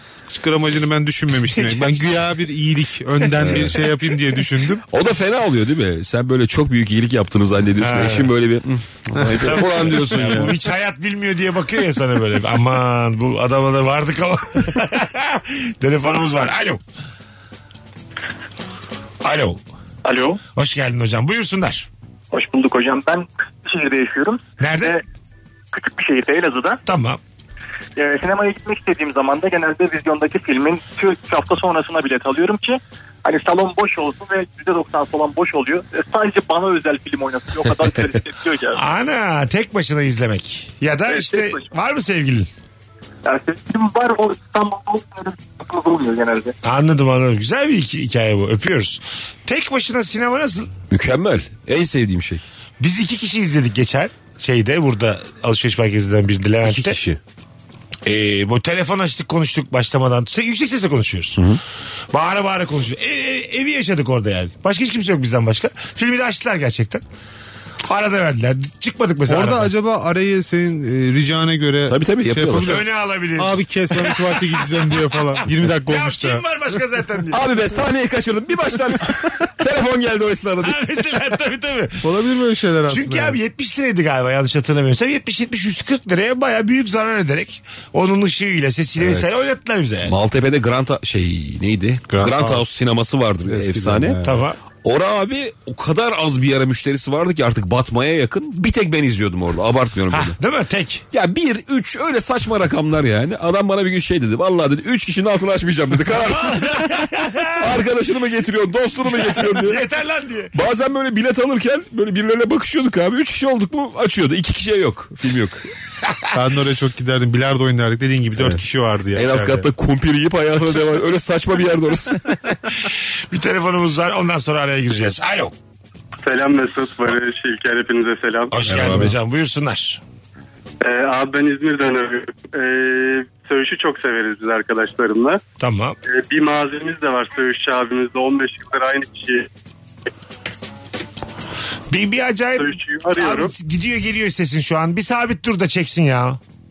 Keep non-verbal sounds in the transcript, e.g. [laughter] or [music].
Hiç gramajını ben düşünmemiştim. Ben güya bir iyilik önden bir şey yapayım diye düşündüm. O da fena oluyor değil mi? Sen böyle çok büyük iyilik yaptığını zannediyorsun. Eşin [laughs] böyle bir "Hı, falan diyorsun Ya ya. bu hiç hayat bilmiyor diye bakıyor ya sana böyle. Aman bu adama da vardık ama. [laughs] Telefonumuz var. Alo. Alo. Alo. Hoş geldin hocam. Buyursunlar. Hoş bulduk hocam. Ben şehirde yaşıyorum. Nerede? Ee, küçük bir şehirde Elazığ'da. Tamam. Ee, sinemaya gitmek istediğim zaman da genelde vizyondaki filmin iki üç hafta sonrasına bilet alıyorum ki hani salon boş olsun ve %90 salon boş oluyor. Ee, sadece bana özel film oynasın. O kadar karıştırıyor ki. [laughs] Ana tek başına izlemek. Ya da Evet, işte tek başına. var mı sevgilin? Yani film var o İstanbul'da aklımız olmuyor genelde. Anladım anladım. Güzel bir hi- hikaye bu. Öpüyoruz. Tek başına sinema nasıl? Mükemmel. En sevdiğim şey. Biz iki kişi izledik geçen şeyde burada alışveriş merkezinden bir Levent'te. İki kişi. Ee, bu telefon açtık konuştuk başlamadan. Se- Yüksek sesle konuşuyoruz. Bağıra bağıra konuşuyoruz. E- e- evi yaşadık orada yani. Başka hiç kimse yok bizden başka. Filmi de açtılar gerçekten. Arada verdiler. Çıkmadık mesela. Orada aradan. acaba arayı senin e, ricana göre şey Tabii, tabii, yapıyorlar. yapabilir. Öne alabilir. Abi kes ben bir tuvalete gideceğim diye falan. [laughs] 20 dakika ya olmuş da. kim var başka zaten [laughs] diye. Abi be sahneyi kaçırdım. Bir baştan telefon geldi o esnada. Ha, [laughs] mesela tabii tabii. Olabilir böyle şeyler aslında. Çünkü yani. abi 70 liraydı galiba yanlış hatırlamıyorsam. 70-70-140 liraya baya büyük zarar ederek onun ışığıyla sesiyle vesaire oynattılar bize yani. Maltepe'de Grand Ha- şey neydi? Grand, Grand House. House sineması vardır efsane. evet. Tamam. Ora abi o kadar az bir yere müşterisi vardı ki artık batmaya yakın. Bir tek ben izliyordum orada. Abartmıyorum Ha, bunu. Ah, değil mi? [laughs] Tek. Ya bir, üç öyle saçma rakamlar yani. Adam bana bir gün şey dedi. Vallahi dedi üç kişinin altını açmayacağım [laughs] dedi. Karar. Arkadaşını mı getiriyorsun, dostunu mu getiriyorsun diye. Yeter lan diye. Bazen böyle bilet alırken böyle birilerine bakışıyorduk abi. Üç kişi olduk mu açıyordu. İki kişiye yok. Film yok. Ben de oraya çok giderdim. Bilardo oynardık. Dediğin gibi 4 kişi vardı ya. En alt içeride. katta kumpir yiyip hayatına devam. Öyle saçma bir yerde orası. Bir telefonumuz var ondan sonra araya gireceğiz. Alo. Selam Mesut, Barış, İlker hepinize selam. Hoş geldin hocam buyursunlar. Ee, abi ben İzmir'den arıyorum. Ee, söğüşü çok severiz biz arkadaşlarımla. Tamam. Ee, bir mazimiz de var söğüşçü abimizde. 15 yıldır aynı kişi Bir, bir acayip söğüşçüyü arıyorum. Abi gidiyor geliyor sesin şu an. Bir sabit dur da çeksin ya.